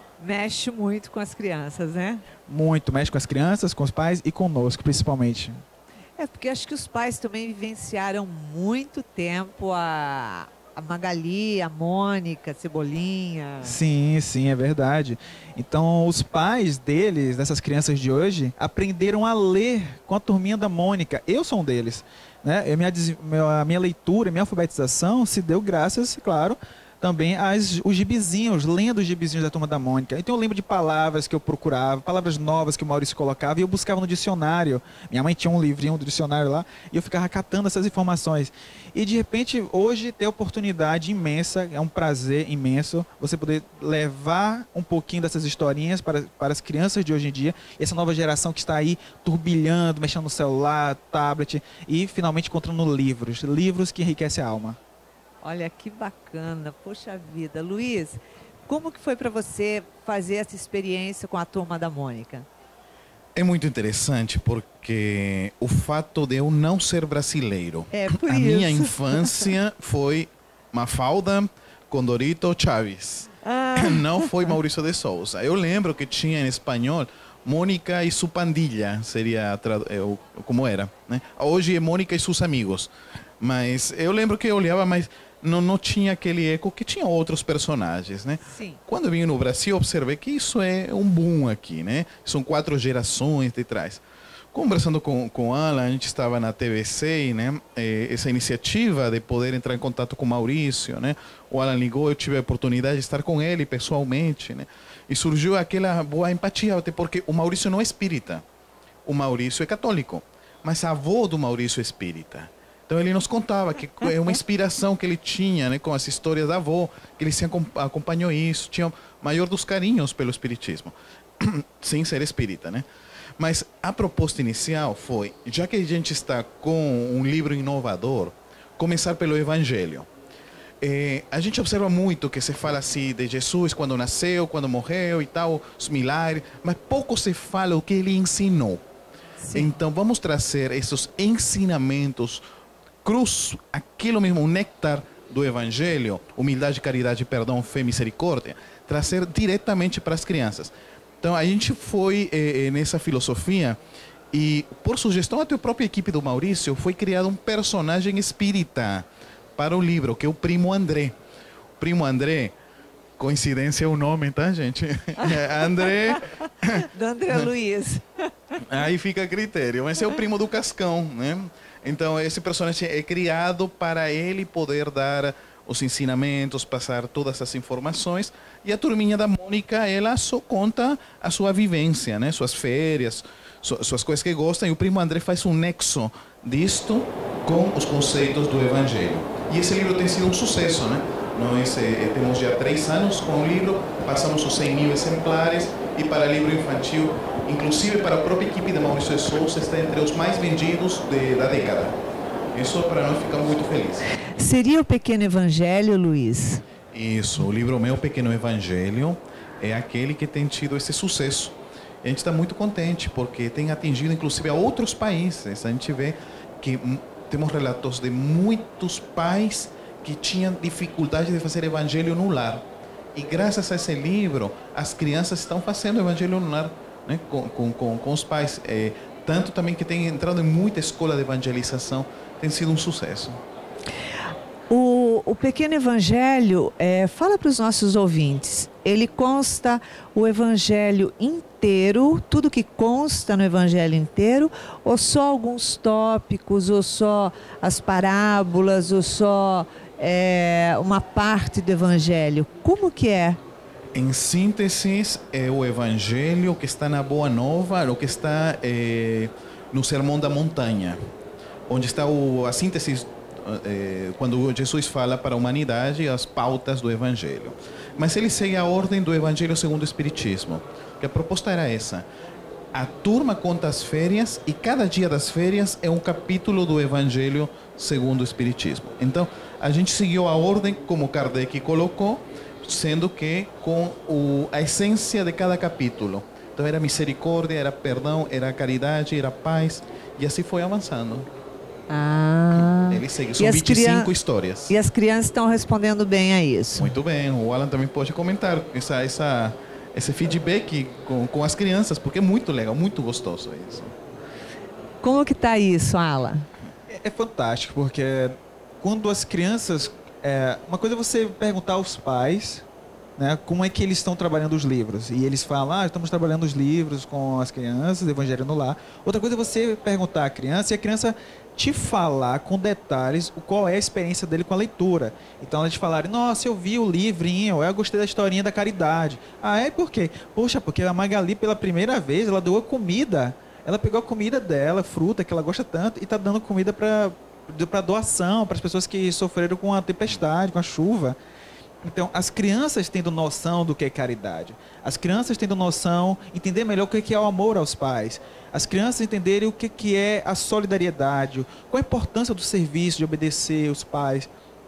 Mexe muito com as crianças, né? Muito, mexe com as crianças, com os pais e conosco, principalmente. É, porque acho que os pais também vivenciaram muito tempo a, a Magali, a Mônica, a Cebolinha. Sim, sim, é verdade. Então, os pais deles, dessas crianças de hoje, aprenderam a ler com a turminha da Mônica. Eu sou um deles. Né? Eu, minha, a minha leitura, minha alfabetização se deu graças, claro, também as, os gibizinhos, lendo os gibizinhos da Turma da Mônica. Então eu lembro de palavras que eu procurava, palavras novas que o Maurício colocava e eu buscava no dicionário. Minha mãe tinha um livrinho do dicionário lá e eu ficava catando essas informações. E de repente, hoje, ter oportunidade imensa, é um prazer imenso você poder levar um pouquinho dessas historinhas para, para as crianças de hoje em dia, essa nova geração que está aí turbilhando, mexendo no celular, tablet e finalmente encontrando livros, livros que enriquecem a alma. Olha que bacana, poxa vida. Luiz, como que foi para você fazer essa experiência com a turma da Mônica? É muito interessante porque o fato de eu não ser brasileiro. É por a isso. minha infância foi Mafalda, Condorito, Chaves. Ah, Não foi Maurício de Souza. Eu lembro que tinha em espanhol Mônica e su pandilha, seria é, como era. Né? Hoje é Mônica e seus amigos. Mas eu lembro que eu olhava, mas não, não tinha aquele eco que tinha outros personagens, né? sim. Quando eu vim no Brasil, observei que isso é um boom aqui, né? São quatro gerações de trás. Conversando com, com Alan, a gente estava na TVC, né? Eh, essa iniciativa de poder entrar em contato com o Maurício, né? O Alan ligou, eu tive a oportunidade de estar com ele pessoalmente, né? E surgiu aquela boa empatia, até porque o Maurício não é espírita. O Maurício é católico, mas a avó do Maurício é espírita. Então ele nos contava que é uma inspiração que ele tinha, né, com as histórias da avó, que ele se acom- acompanhou isso, tinha maior dos carinhos pelo espiritismo, sem ser espírita, né? Mas a proposta inicial foi, já que a gente está com um livro inovador, começar pelo Evangelho. Eh, a gente observa muito que se fala assim de Jesus quando nasceu, quando morreu e tal, os milagres, mas pouco se fala o que ele ensinou. sim. Então vamos trazer esses ensinamentos cruz, aquilo mesmo, o néctar do Evangelho, humildade, caridade, perdão, fé, misericórdia, trazer diretamente para as crianças. Então a gente foi eh, eh, nessa filosofia e por sugestão até a própria equipe do Maurício foi criado um personagem espírita para o livro, que é o Primo André. O Primo André, coincidência é o nome, tá, gente? André Do André Luiz. Aí fica a critério. Mas é o primo do Cascão, né? Então, esse personagem é criado para ele poder dar os ensinamentos, passar todas as informações. E a turminha da Mônica, ela só conta a sua vivência, né? Suas férias, su- suas coisas que gostam. E o primo André faz um nexo disto com os conceitos do Evangelho. E esse livro tem sido um sucesso, né? Nós eh, temos já três anos com o livro, passamos os 100 mil exemplares e para livro infantil, inclusive para a própria equipe de Maurício de Souza, está entre os mais vendidos de- da década. Isso para nós fica muito feliz. Seria o Pequeno Evangelho, Luiz? Isso, o livro meu, Pequeno Evangelho, é aquele que tem tido esse sucesso. A gente está muito contente, porque tem atingido inclusive a outros países. A gente vê que hum, temos relatos de muitos pais que tinham dificuldade de fazer evangelho no lar. E graças a esse livro, as crianças estão fazendo evangelho no lar né, com, com, com, com os pais. É, tanto também que tem entrado em muita escola de evangelização, tem sido um sucesso. O, o Pequeno Evangelho, é, fala para os nossos ouvintes, ele consta o Evangelho inteiro, tudo que consta no Evangelho inteiro, ou só alguns tópicos, ou só as parábolas, ou só é, uma parte do Evangelho? Como que é? Em síntese, é o Evangelho que está na Boa Nova, o que está eh, no Sermão da Montanha, onde está o, a síntese eh, quando Jesus fala para a humanidade as pautas do Evangelho. Mas ele segue a ordem do Evangelho segundo o Espiritismo, que a proposta era essa. A turma conta as férias e cada dia das férias é um capítulo do Evangelho segundo o Espiritismo. Então, a gente seguiu a ordem como Kardec colocou, sendo que com o, a essência de cada capítulo. Então, era misericórdia, era perdão, era caridade, era paz, e assim foi avançando. Ah, Ele segue, são as 25 crian- histórias. e as crianças estão respondendo bem a isso. Muito bem, o Alan também pode comentar essa, essa, esse feedback com, com as crianças, porque é muito legal, muito gostoso isso. Como que está isso, Ala? É, é fantástico, porque quando as crianças. É, uma coisa é você perguntar aos pais né, como é que eles estão trabalhando os livros. E eles falam, ah, estamos trabalhando os livros com as crianças, Evangelho no Lar. Outra coisa é você perguntar à criança e a criança te falar com detalhes qual é a experiência dele com a leitura. Então eles falarem, nossa, eu vi o livrinho, eu gostei da historinha da caridade. Ah, é por quê? Poxa, porque a Magali pela primeira vez ela doou comida. Ela pegou a comida dela, fruta que ela gosta tanto, e está dando comida para para doação para as pessoas que sofreram com a tempestade, com a chuva. Então, as crianças tendo noção do que é caridade, as crianças tendo noção, entender melhor o que é o amor aos pais, as crianças entenderem o que é a solidariedade, qual a importância do serviço, de obedecer os pais,